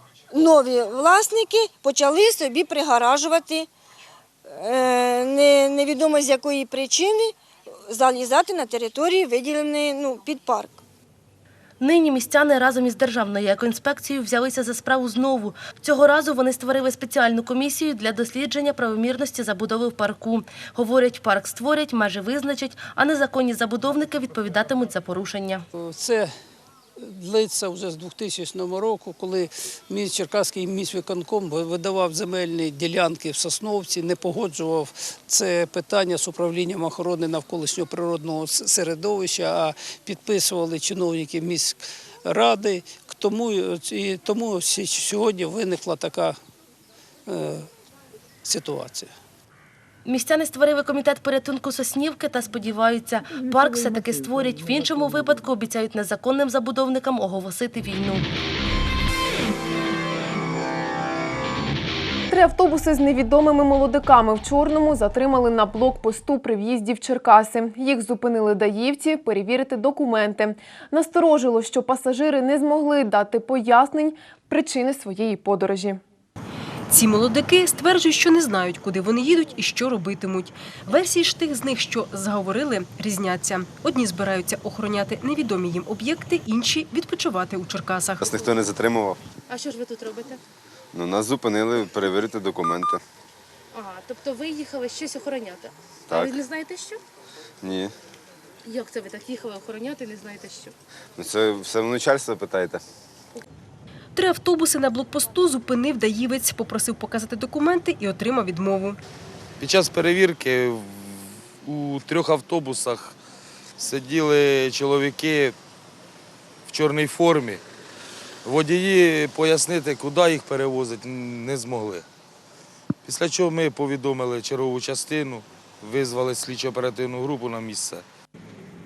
нові власники почали собі пригаражувати е, невідомо з якої причини залізати на території, виділеної ну, під парк. Нині містяни разом із Державною екоінспекцією взялися за справу знову. Цього разу вони створили спеціальну комісію для дослідження правомірності забудови в парку. Говорять, парк створять, межі визначать, а незаконні забудовники відповідатимуть за порушення. Це длиться вже з 2000 року, коли міст Черкаський міськвиконком видавав земельні ділянки в Сосновці, не погоджував це питання з управлінням охорони навколишнього природного середовища, а підписували чиновники міськради. Тому, і тому сьогодні виникла така е, ситуація. Містяни створили комітет порятунку Соснівки та сподіваються, парк все-таки створять. В іншому випадку обіцяють незаконним забудовникам оголосити війну. Три автобуси з невідомими молодиками в чорному затримали на блокпосту при в'їзді в Черкаси. Їх зупинили даївці перевірити документи. Насторожило, що пасажири не змогли дати пояснень причини своєї подорожі. Ці молодики стверджують, що не знають, куди вони їдуть і що робитимуть. Версії ж тих з них, що заговорили, різняться. Одні збираються охороняти невідомі їм об'єкти, інші відпочивати у Черкасах. Нас ніхто не затримував. А що ж ви тут робите? Ну, нас зупинили перевірити документи. Ага, тобто ви їхали щось охороняти. Так. А ви не знаєте що? Ні. Як це ви так їхали охороняти, не знаєте що? Ну це все в начальства питаєте. Три автобуси на блокпосту зупинив даївець, попросив показати документи і отримав відмову. Під час перевірки у трьох автобусах сиділи чоловіки в чорній формі. Водії пояснити, куди їх перевозить, не змогли. Після чого ми повідомили чергову частину, визвали слідчо-оперативну групу на місце.